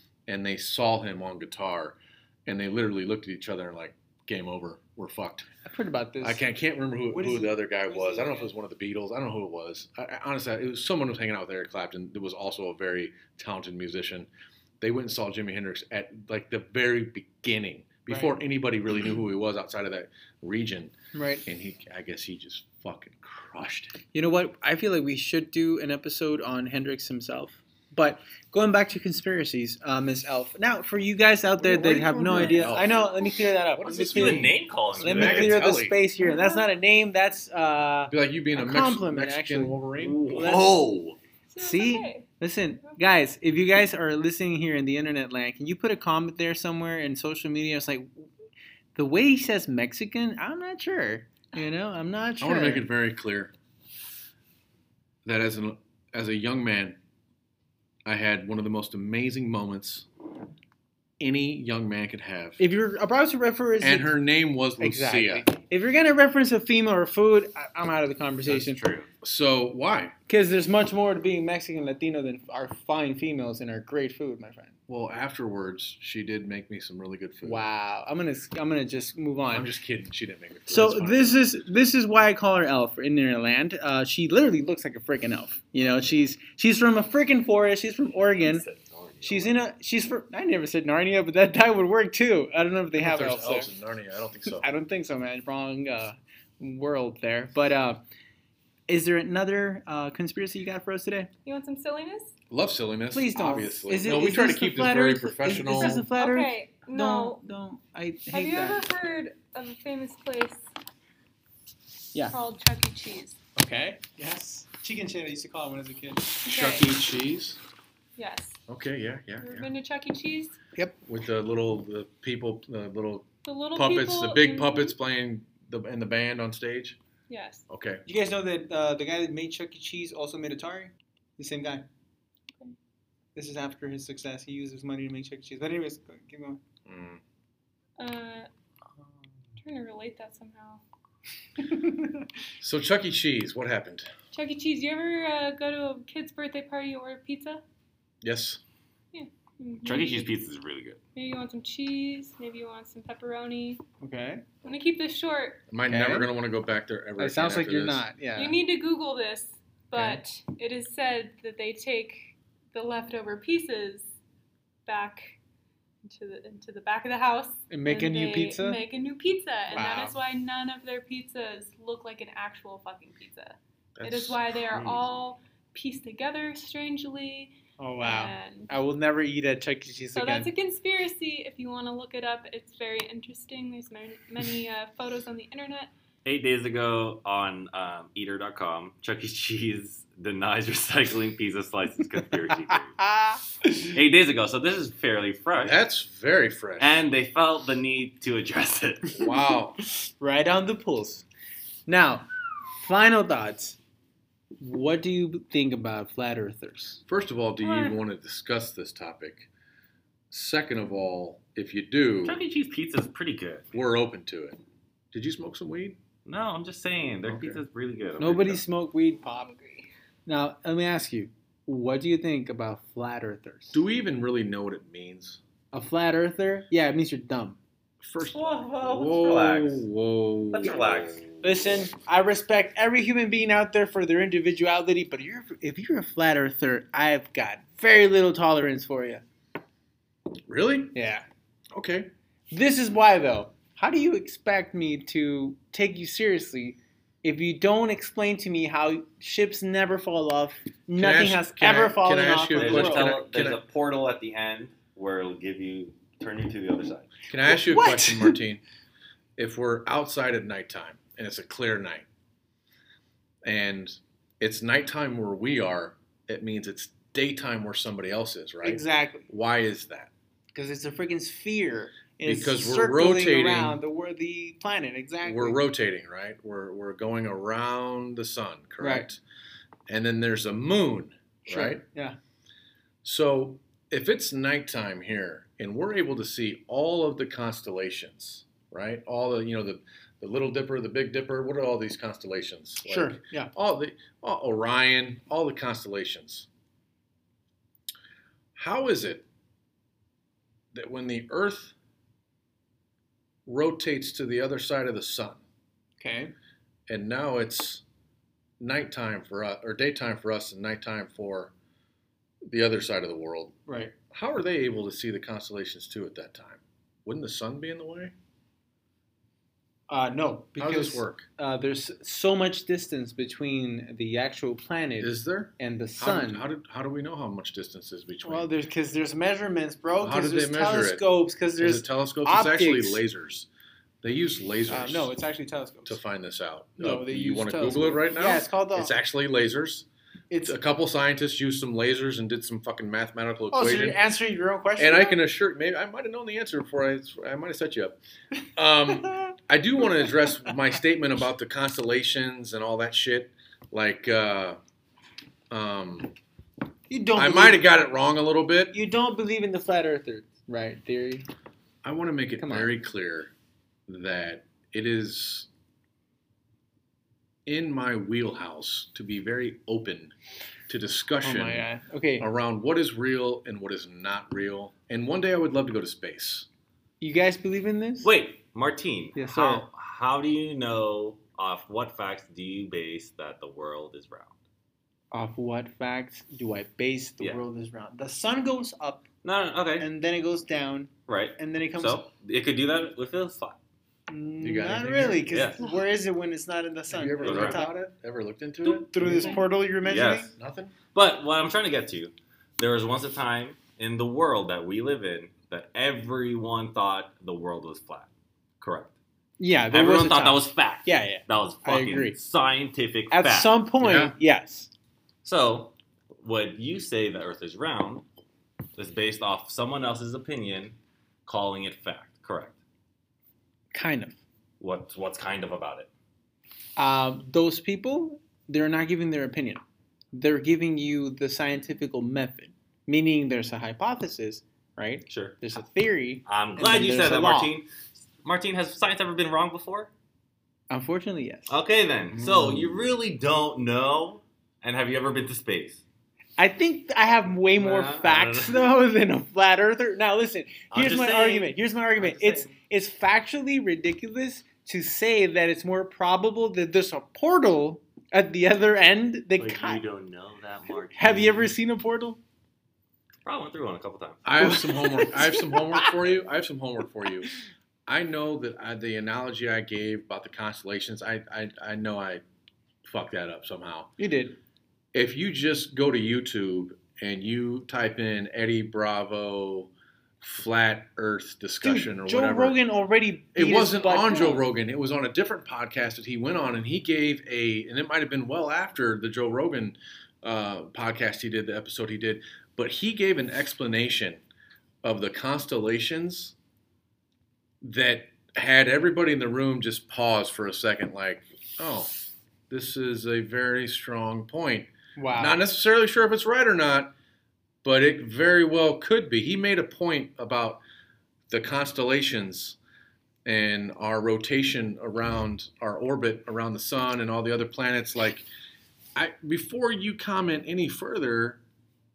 and they saw him on guitar, and they literally looked at each other and like, "Game over, we're fucked." I've heard about this. I can't, can't remember who, What who is the other guy what is was. it? I don't know if it was one of the Beatles. I don't know who it was. I, I, honestly, it was someone who was hanging out with Eric Clapton. That was also a very talented musician. They went and saw Jimi Hendrix at like the very beginning, before anybody really knew who he was outside of that region. Right. And he, I guess, he just fucking crushed it. You know what? I feel like we should do an episode on Hendrix himself. But going back to conspiracies, uh, Miss Elf. Now, for you guys out there Why are that you have calling no her idea, Elf? I know. Let me clear that up. What is Let me this clear- the name calling. Let me today. clear the Magatelli. space here. That's not a name. That's uh. Be like you being a, A Mex- compliment, Mexican actually. Wolverine. Oh, Whoa. So it's See? okay. Listen, guys, if you guys are listening here in the internet land, can you put a comment there somewhere in social media? It's like the way he says Mexican. I'm not sure. You know, I'm not I sure. want to make it very clear that as an as a young man, I had one of the most amazing moments any young man could have. If you're about to reference, and her name was Lucia. exactly. If you're gonna reference a female or food, I, I'm out of the That's conversation. true. So why? Because there's much more to being Mexican Latino than our fine females and our great food, my friend. Well, afterwards, she did make me some really good food. Wow, I'm gonna I'm gonna just move on. I'm just kidding. She didn't make me food. So That's fine. this is this is why I call her elf in their land. Uh, she literally looks like a freaking elf. You know, she's she's from a freaking forest. She's from Oregon. She's in a she's from. I never said Narnia, but that that would work too. I don't know if they I have don't know if elves. there's There. elves in Narnia. I don't think so. I don't think so, man. Wrong uh, world there. But uh, is there another uh, conspiracy you got for us today? You want some silliness? Love silliness. Please don't. Obviously, Is it- no. We is try to this the keep this flat very Earth? Is- professional. Is, this the flat Earth? Okay, no. Don't, don't. I hate Have you that. ever heard of a famous place Yeah. called Chuck E. Cheese? Okay. Yes. Chicken shit. I used to call it when I was a kid. Chuck E. Cheese. Yes. Okay, yeah, You yeah, ever yeah. been to Chuck E. Cheese? With the little the people, the little The little puppets, people the big in- puppets playing the and the band on stage. Yes. Okay, You guys know that uh, the guy that made Chuck E. Cheese also made Atari? The same guy. This is after his success. He used his money to make Chuck E. Cheese. But anyways, go- keep going. Mm. Uh, trying to relate that somehow. so Chuck E. Cheese, what happened? Chuck E. Cheese. You ever uh, go to a kid's birthday party and order pizza? Yes, Mhm. Chuck E. Cheese pizza is really good. Maybe you want some cheese. Maybe you want some pepperoni. Okay. I'm gonna keep this short. am I Okay. never gonna want to go back there ever? It again sounds like after you're this? not. Yeah. You need to Google this, but it is said that they take the leftover pieces back into the into the back of the house and make a and new they pizza? Make a new pizza, and Wow. that is why none of their pizzas look like an actual fucking pizza. it That's is why they are crazy. all pieced together strangely. oh, wow. And I will never eat at Chuck E. Cheese so again. that's a conspiracy. If you want to look it up, it's very interesting. There's many, many uh, photos on the internet. Eight days ago on um, Eater.com, Chuck E. Cheese denies recycling pizza slices conspiracy theory. Ah. Eight days ago, so this is fairly fresh, That's very fresh. and they felt the need to address it. wow, right on the pulse. Now, final thoughts. What do you think about flat earthers? First of all, do you even want to discuss this topic? Second of all, if you do, Chuck E. Cheese pizza is pretty good. we're open to it. Did you smoke some weed? No, I'm just saying their Okay. pizza's really good. I'm Nobody really- smoked weed, I pop. agree. Now, let me ask you. What do you think about flat earthers? Do we even really know what it means? A flat earther? Yeah, it means you're dumb. First, Whoa, whoa, let's whoa, relax. whoa, Let's relax. Listen, I respect every human being out there for their individuality, but you're, if you're a flat earther, I've got very little tolerance for you. Really? Yeah. Okay. This is why, though. How do you expect me to take you seriously if you don't explain to me how ships never fall off? I Nothing ask- has can I- ever can fallen I ask off. you a of There's, the a, question? world. Can I- tele- can there's a portal at the end where it'll give you turn you to the other side. Can I ask you a What? question, Martine? If we're outside at nighttime and it's a clear night, and it's nighttime where we are, it means it's daytime where somebody else is, right? Exactly. Why is that? Because it's a freaking sphere. and it's Because we're circling rotating- around the, wor- the planet. Exactly. We're rotating, right? We're we're going around the sun, correct? And then there's a moon, Sure. right? Yeah. So if it's nighttime here and we're able to see all of the constellations, right? All the you know the the Little Dipper, the Big Dipper. What are all these constellations? Like, Sure. Yeah. All the all Orion, all the constellations. How is it that when the Earth rotates to the other side of the sun, Okay. and now it's nighttime for us or daytime for us and nighttime for the other side of the world Right. how are they able to see the constellations too at that time wouldn't the sun be in the way Uh, no. how Because does this work Uh, there's so much distance between the actual planet is there and the How did- sun. how, did, how do we know how much distance is between well, there's because there's measurements, bro. How 'cause did they there's measure it? telescopes. Because there's there's a telescope it's actually optics. lasers they use lasers uh, no, it's actually telescopes. to find this out No, Uh, they you use want to telescope. google it right now Yeah, it's called the. it's actually lasers it's a couple scientists used some lasers and did some fucking mathematical oh, so equation you're answering your own question. and I now? can assure maybe I might have known the answer before I I might have set you up. Um, I do want to address my statement about the constellations and all that shit. Like, uh, um, you don't. I believe- might have got it wrong a little bit. You don't believe in the flat earther, right? Theory. I want to make it Come on. very clear that it is in my wheelhouse to be very open to discussion Oh god. Okay, around what is real and what is not real. And one day I would love to go to space. you guys believe in this? Wait, Martine. Yes, sir. how, how do you know, off what facts do you base that the world is round? Off what facts do I base the Yeah. world is round? The sun goes up No, no, okay. and then it goes down right. and then it comes. So, it could do that with a slide. You got Not anything really, because Yeah. where is it when it's not in the sun? Have you ever It's Right. on looked top. about it? Ever looked into Through it? through this Anything? portal you're mentioning? Yes. Nothing. But what I'm trying to get to, there was once a time in the world that we live in that everyone thought the world was flat. Correct. Yeah, there everyone was a thought time. that was fact. Yeah, yeah. That was I fucking agree. scientific At fact. some point, Yeah. yes. so, what you say that Earth is round is based off someone else's opinion calling it fact. Correct. Kind of. What, what's kind of about it? Um, those people, they're not giving their opinion. They're giving you the scientifical method, meaning there's a hypothesis, right? Sure. There's a theory. I'm And glad then you there's said a that, law. Martine. Martine, has science ever been wrong before? Unfortunately, yes. Okay, then. So, you really don't know? And have you ever been to space? I think I have way more Nah, I don't facts know. though than a flat earther. Now listen, I'm here's just my saying. argument. Here's my argument. just It's saying. it's factually ridiculous to say that it's more probable that there's a portal at the other end. That kind, don't know that, Hmm. Mark. have you ever seen a portal? Probably went through one a couple times. I have some homework. I have some homework for you. I have some homework for you. I know that I, the analogy I gave about the constellations, I, I I know I fucked that up somehow. You did. If you just go to YouTube and you type in Eddie Bravo flat Earth discussion Dude, or Joe whatever, Rogan already. beat it his wasn't butt on Joe down. Rogan. It was on a different podcast that he went on, and he gave a, and it might have been well after the Joe Rogan uh, podcast he did, the episode he did, but he gave an explanation of the constellations that had everybody in the room just pause for a second, like, oh, this is a very strong point. Wow. Not necessarily sure if it's right or not, but it very well could be. He made a point about the constellations and our rotation around our orbit around the sun and all the other planets. Like, I before you comment any further,